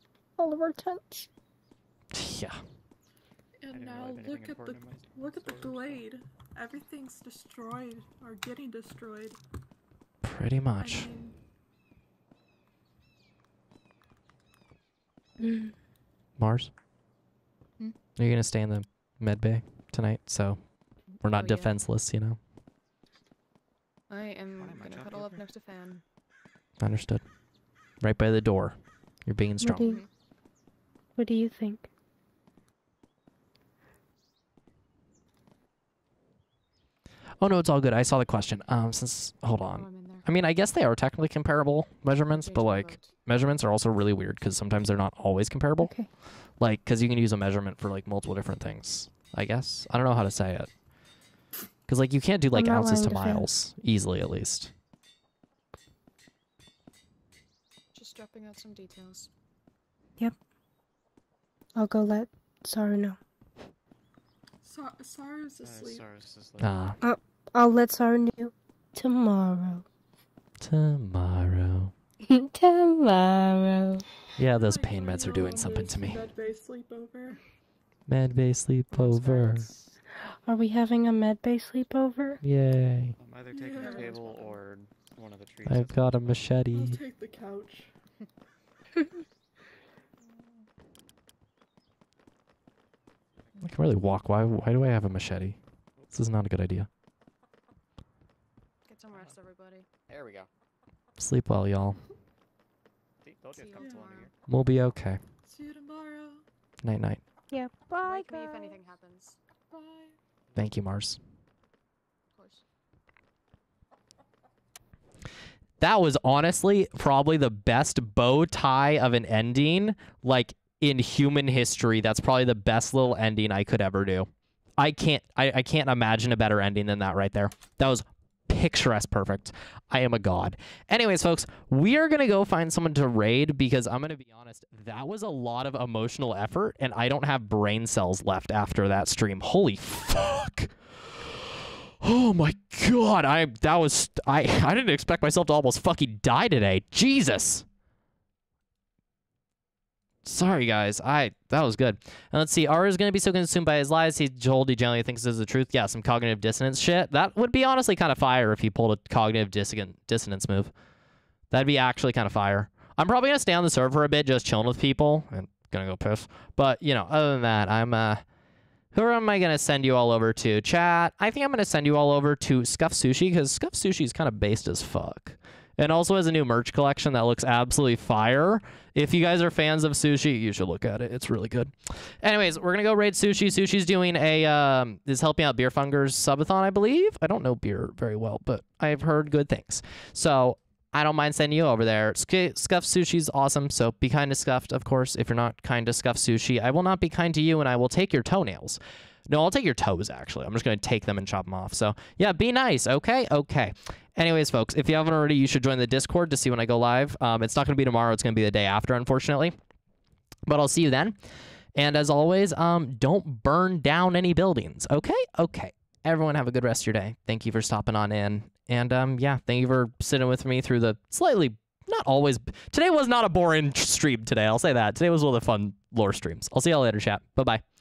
all of our tents. Yeah. and now really look at the important in my look at the glade. Everything's destroyed or getting destroyed. Pretty much. I mean, Mm. Mars. Hmm? Are you gonna stay in the med bay tonight? So we're not Oh, yeah. defenseless, you know. I am Fine, gonna job cuddle up next to Fan. Understood. Right by the door. You're being What do strong. you, what do you think? Oh no, it's all good. I saw the question. Um, since hold on. I'm in there. I mean, I guess they are technically comparable measurements, but like vote. measurements are also really weird because sometimes they're not always comparable. Okay. Like, because you can use a measurement for like multiple different things. I guess I don't know how to say it. Because like you can't do like ounces to to Finn. miles easily, at least. Just dropping out some details. Yep. I'll go let Saru know. Sa- Saru's uh, asleep. Saru's asleep. Ah, Uh, I'll let Saru know tomorrow. tomorrow. tomorrow. Yeah, those pain meds are doing something to me. Med bay sleepover. Med bay sleepover. Are we having a med bay sleepover? Yay! I'm either taking Yeah. the table or one of the trees. I've got a above. I'll machete. take the couch. I can really walk. Why? Why do I have a machete? This is not a good idea. Get some rest, everybody. There we go. Sleep well, y'all. See, you it's comfortable under here. We'll be okay. See you tomorrow. Night night. Yeah. Bye, Wake me if anything happens. Thank you, Mars. That was honestly probably the best bow tie of an ending, like in human history. That's probably the best little ending I could ever do. I can't I, I can't imagine a better ending than that right there. That was picturesque perfect. I am a god. Anyways, folks, we are gonna go find someone to raid because I'm gonna be honest, that was a lot of emotional effort, and I don't have brain cells left after that stream. Holy fuck. Oh my god, I that was I I didn't expect myself to almost fucking die today. Jesus. Sorry guys, I that was good. And let's see, R is gonna be so consumed by his lies, he told he generally thinks this is the truth. Yeah, some cognitive dissonance shit. That would be honestly kind of fire if he pulled a cognitive disson- dissonance move. That'd be actually kind of fire. I'm probably gonna stay on the server a bit, just chilling with people and gonna go piss. But you know, other than that, I'm uh who am I going to send you all over to? Chat. I think I'm going to send you all over to Scuff Sushi because Scuff Sushi is kind of based as fuck. And also has a new merch collection that looks absolutely fire. If you guys are fans of sushi, you should look at it. It's really good. Anyways, we're gonna go raid sushi. Sushi's doing a um, is helping out beer fungers subathon, I believe. I don't know beer very well, but I've heard good things. So I don't mind sending you over there. Sc- Scuff Sushi's awesome, so be kind to Scuffed, of course. If you're not kind to Scuff Sushi, I will not be kind to you, and I will take your toenails. No, I'll take your toes, actually. I'm just going to take them and chop them off. So, yeah, be nice, okay? Okay. Anyways, folks, if you haven't already, you should join the Discord to see when I go live. Um, it's not going to be tomorrow. It's going to be the day after, unfortunately. But I'll see you then. And as always, um, don't burn down any buildings, okay? Okay. Everyone have a good rest of your day. Thank you for stopping on in. And um, yeah, thank you for sitting with me through the slightly not always today was not a boring stream today. I'll say that. Today was one of the fun lore streams. I'll see y'all later, chat. Bye bye.